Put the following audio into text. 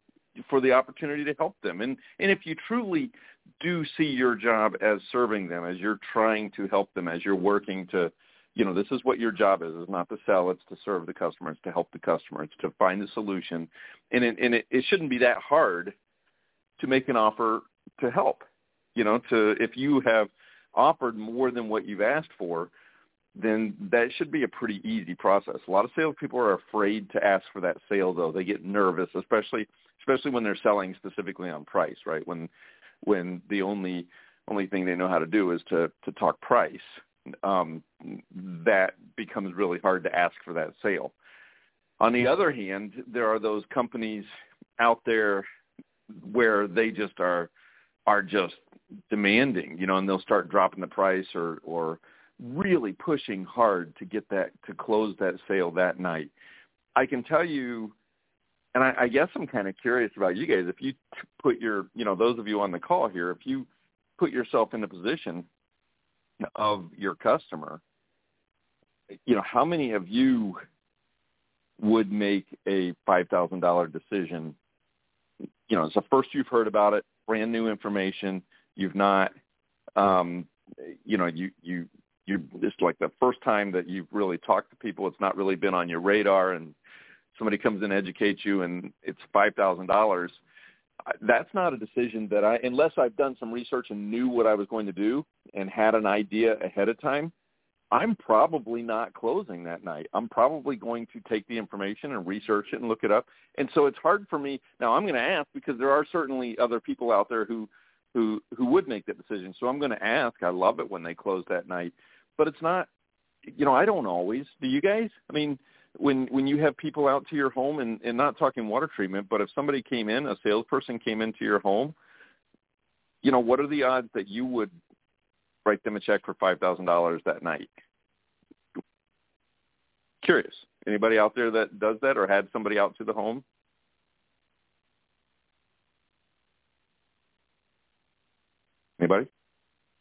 for the opportunity to help them. And and if you truly do see your job as serving them, as you're trying to help them, as you're working to, you know, this is what your job is. It's not to sell. It's to serve the customer. It's to help the customer. It's to find the solution. And it, and it, it shouldn't be that hard to make an offer to help. You know, to if you have offered more than what you've asked for, then that should be a pretty easy process. A lot of salespeople are afraid to ask for that sale, though. They get nervous, especially especially when they're selling specifically on price, right? When when the only only thing they know how to do is to to talk price, um, that becomes really hard to ask for that sale. On the other hand, there are those companies out there where they just are are just demanding, you know, and they'll start dropping the price or or really pushing hard to get that to close that sale that night. I can tell you and I, I guess I'm kind of curious about you guys. If you put your, you know, those of you on the call here, if you put yourself in the position of your customer, you know, how many of you would make a five thousand dollar decision? You know, it's the first you've heard about it, brand new information. You've not, um, you know, you you you. It's like the first time that you've really talked to people. It's not really been on your radar, and somebody comes in and educates you and it's five thousand dollars that's not a decision that i unless i've done some research and knew what i was going to do and had an idea ahead of time i'm probably not closing that night i'm probably going to take the information and research it and look it up and so it's hard for me now i'm going to ask because there are certainly other people out there who who who would make that decision so i'm going to ask i love it when they close that night but it's not you know i don't always do you guys i mean when when you have people out to your home and, and not talking water treatment, but if somebody came in, a salesperson came into your home, you know, what are the odds that you would write them a check for five thousand dollars that night? Curious. Anybody out there that does that or had somebody out to the home? Anybody?